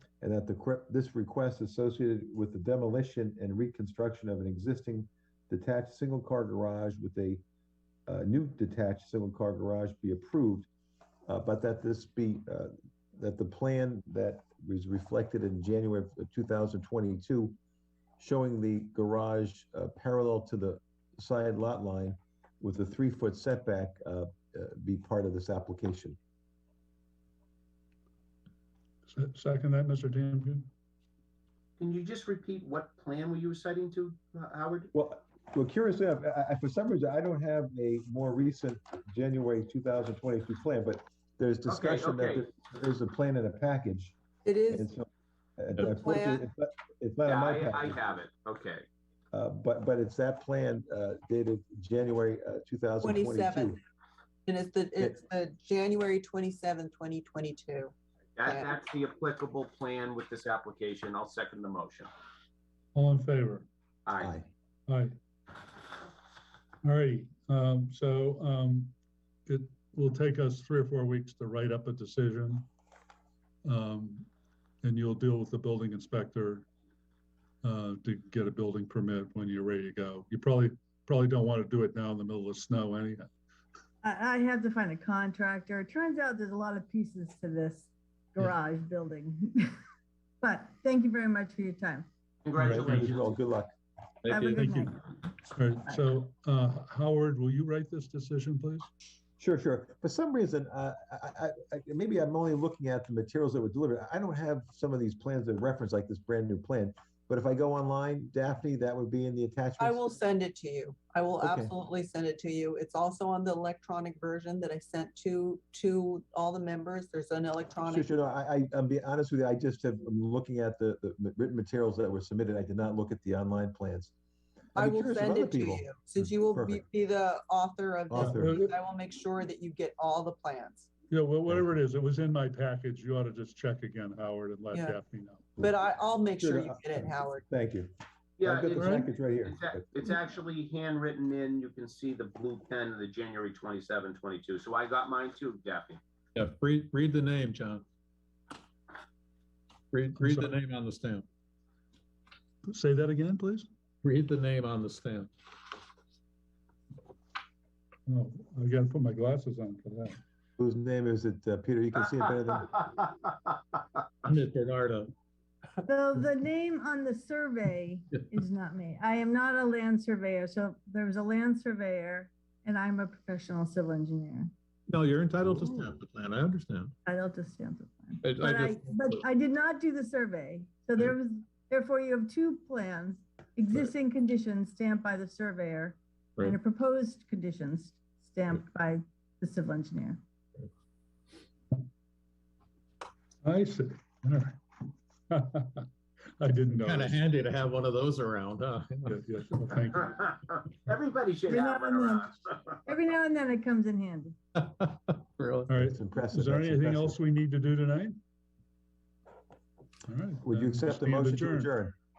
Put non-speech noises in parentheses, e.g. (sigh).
and that the, que- this request associated with the demolition and reconstruction of an existing detached single-car garage with a uh, new detached single-car garage be approved, uh, but that this be, uh, that the plan that was reflected in January of 2022, showing the garage uh, parallel to the side lot line with a three-foot setback uh, uh, be part of this application. Se- Second that, Mr. Damkin? Can you just repeat what plan were you citing to, uh, Howard? Well, well, curiously, I, I, for some reason, I don't have a more recent January 2022 plan, but there's discussion that okay. there- there's a plan in a package. It is, And so, uh, The unfortunately, plan- it's not- it's not in Yeah, Uh, my I, I package. have it, okay. Uh, but, but it's that plan, uh, dated January, uh, two thousand twenty-two. 27th. and it's the, it's the January twenty-seventh, twenty twenty-two. That, Yeah. that's the applicable plan with this application. I'll second the motion. All in favor? Aye. Aye. All righty, um, so, um, it will take us three or four weeks to write up a decision. Um, and you'll deal with the building inspector, uh, to get a building permit when you're ready to go. You probably, probably don't want to do it now in the middle of snow anyhow. I, I have to find a contractor. It turns out there's a lot of pieces to this Yeah. garage building. (laughs) But thank you very much for your time. Well, Congratulations. good luck. Have a good Thank you. night. All right, so, uh, Howard, will you write this decision, please? Sure, sure. For some reason, uh, I, I, I, maybe I'm only looking at the materials that were delivered. I don't have some of these plans that reference like this brand new plan. But if I go online, Daphne, that would be in the attachments. I will send it to you. I will Okay. absolutely send it to you. It's also on the electronic version that I sent to, to all the members. There's an Sure, electronic. sure. No, I, I, I'm being honest with you. I just have, I'm looking at the, the written materials that were submitted. I did not look at the online plans. I'd I be will curious if send other it to people- you, since you will be, Perfect. be the author of Author. this. Uh, I will make sure that you get all the plans. Yeah, well, whatever it is, it was in my package. You ought to just check again, Howard, and let Yeah. Daphne know. But I, I'll make sure Sure, you uh, get it, Howard. Thank you. Yeah, I've got the it's, package right here. it's a- it's actually handwritten in. You can see the blue pen of the January 27, 22. So I got mine too, Daphne. Yeah, read, read the name, John. Read, I'm read the sorry. name on the stamp. Say that again, please? Read the name on the stamp. Oh, I gotta put my glasses on for that. Whose name is it? Uh, Peter, you can see it better (laughs) than, Nick Bernardo. So the name on the survey (laughs) is not me. I am not a land surveyor. So there was a land surveyor and I'm a professional civil engineer. No, you're entitled to stamp the plan. I understand. I don't just stamp the plan. I- I But I, just- but I did not do the survey. So there was, therefore you have two plans, existing conditions stamped by the surveyor and a Right. proposed conditions stamped by the civil engineer. I see, all right. (laughs) I didn't know. Kind (laughs) of that. handy to have one of those around, huh? (laughs) Yeah, yeah, well, Thank you. Everybody should You're have not one on around. Every now and then it comes in handy. Really? All right, it's impressive. is there That's anything impressive. else we need to do tonight? All right. Would you then accept the stand motion to adjourned.